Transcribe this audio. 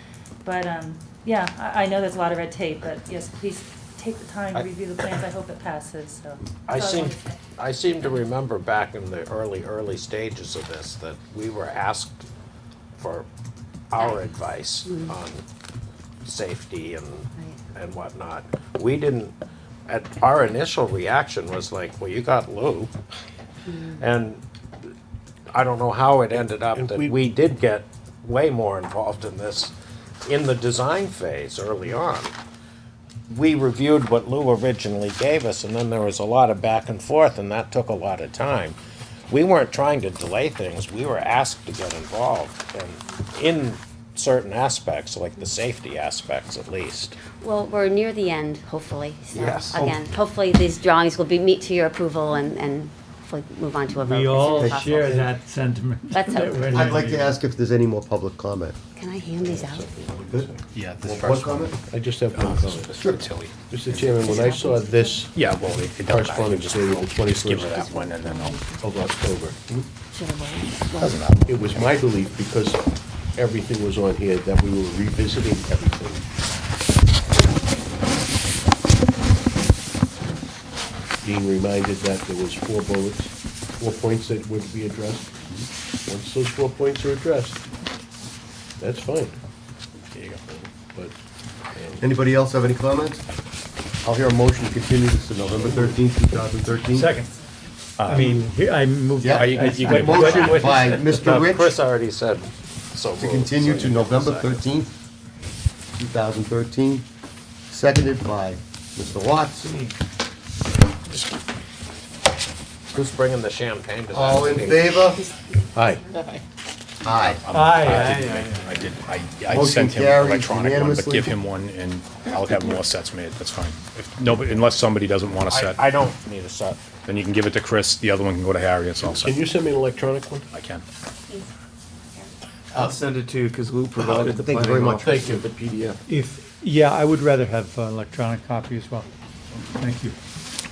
But, um, yeah, I, I know there's a lot of red tape, but yes, please take the time to I- review the plans. I hope it passes, so. I That's all seem, wanted to say. I seem to remember back in the early, early stages of this, that we were asked for our advice on safety and, and whatnot. We didn't, at, our initial reaction was like, well, you got Lou. And I don't know how it ended up And that we- we did get way more involved in this in the design phase early on. We reviewed what Lou originally gave us, and then there was a lot of back and forth, and that took a lot of time. We weren't trying to delay things, we were asked to get involved, and in certain aspects, like the safety aspects at least. Well, we're near the end, hopefully. So, Yes. Again, hopefully these drawings will be, meet to your approval and, and hopefully move on to a vote. as We soon as all possible. share that sentiment. Let's hope. That we're I'd like near to ask if there's any more public comment. Can I hand these out? Yeah, this One comment? I just have one comment. Sure. Mr. Chairman, when I saw this Yeah, well, it it doesn't matter, correspondence just dated the give her twenty-first that one and then I'll. of October, Should I wait? Doesn't matter. it was my belief, because everything was on here, that we were revisiting everything. Being reminded that there was four bullets, four points that would be addressed. Mm-hmm. Once those four points are addressed, that's fine. But, um, Anybody else have any comments? I'll hear a motion to continue this to November thirteenth, two thousand thirteen. Second. I mean, here, I moved. Yeah, I- you I- can- you I- can- Motion by Mr. Now, Chris Rich already said so. to moved, continue so to you can November second. thirteenth, two thousand thirteen, seconded by Mr. Watts. Who's bringing the champagne to that? All in meeting? favor? Aye. Aye. Aye, I aye, did, aye. I did, I, I Motion sent him carries an electronic one, but unanimously. give him one and I'll have more sets made, that's fine. If, nobody, unless somebody doesn't want a set, I, I don't need a set. then you can give it to Chris, the other one can go to Harry, it's all Can set. you send me an electronic one? I can. I'll send it to you because Lou provided the Um, Thank you planning very much. office. you. The PDF. If, yeah, I would rather have uh, electronic copy as well. Thank you.